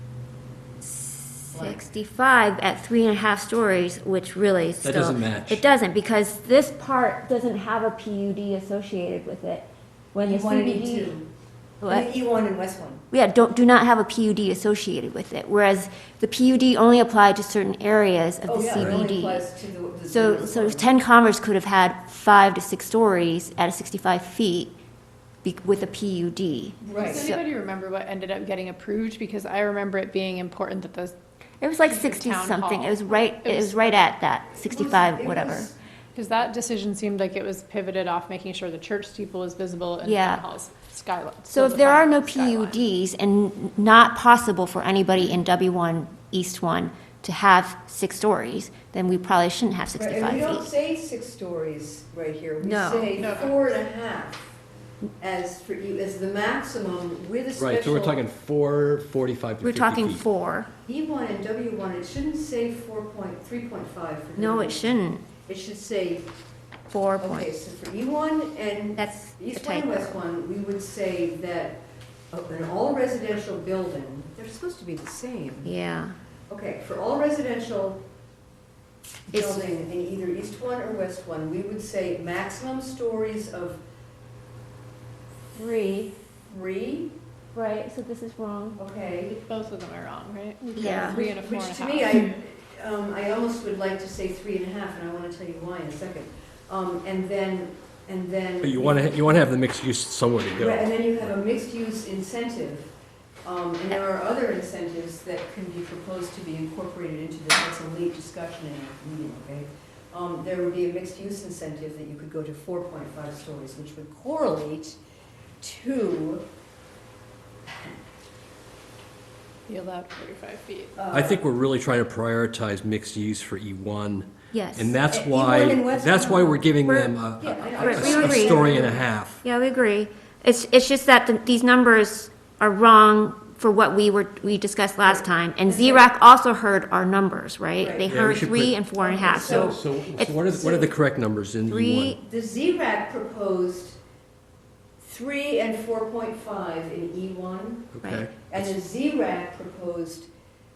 65 at three and a half stories, which really still. doesn't match. It doesn't, because this part doesn't have a PUD associated with it. When the E1 E and CBD. E2. What? And E1 and West E One. Yeah, don't, do not have a PUD associated with it, whereas the PUD only applied to certain areas of Oh, the yeah, it only CBD. applies to the- the- So, the- so ten Commerce could have had five to six stories at a sixty-five feet be- with a PUD. Right. Does anybody remember what ended up getting approved? Because I remember it being important that those, It was like Like the town sixty-something, it hall. was right, It it was was- right at that, It sixty-five, was- whatever. because that decision seemed like it was pivoted off making sure the church steeple is visible and Yeah. town hall's skyline. So if there are no skyline. PUDs and not possible for anybody in W one, East one, to have six stories, then we probably shouldn't have Right, And we don't sixty-five feet. say six stories right here. We No. say No, no. four and a half as for, you as the maximum with a special. right, so we're talking four, forty-five to We're fifty talking feet. four. E one and W one, it shouldn't say four point, three point five for. No, W1. it shouldn't. It should say, Four okay, point. so for E one and That's a East one and West typo. one, we would say that of an all residential building, they're supposed to be the same. Yeah. Okay, for all residential It's- building in either east one or west one, we would say maximum stories of Three. three, Right, so this is wrong. okay? Both of them are wrong, right? We've got Yeah. Three and a four Which and a to me, half. I, um, I almost would like to say three and a half, and I want to tell you why in a second. Um, and then, and then. But you wanna, ha- you wanna have the mixed use somewhere to Right, And go. then you have a mixed-use incentive, um, and there are other incentives that can be proposed to be incorporated into this, that's a late discussion in our meeting, okay? Um, there would be a mixed-use incentive that you could go to four point five stories, which would correlate to, You allowed forty-five feet. uh. I think we're really trying to prioritize mixed use for E one, Yes. and that's E1 E and why, West that's why we're Vermont. giving We're- them a, Yeah, I know. a- a- We a agree. story and a half. Yeah, we agree. It's, it's just that the- these numbers are wrong for what we were, we discussed last time. And That's Z-RAC also heard our numbers, right? Right. They Yeah, we heard should three put- and four and a Okay, half, So, so so it's- what are, the- what are the correct numbers in E E1? three, The ZRAC proposed three and four point five in E one. Okay, And the ZRAC proposed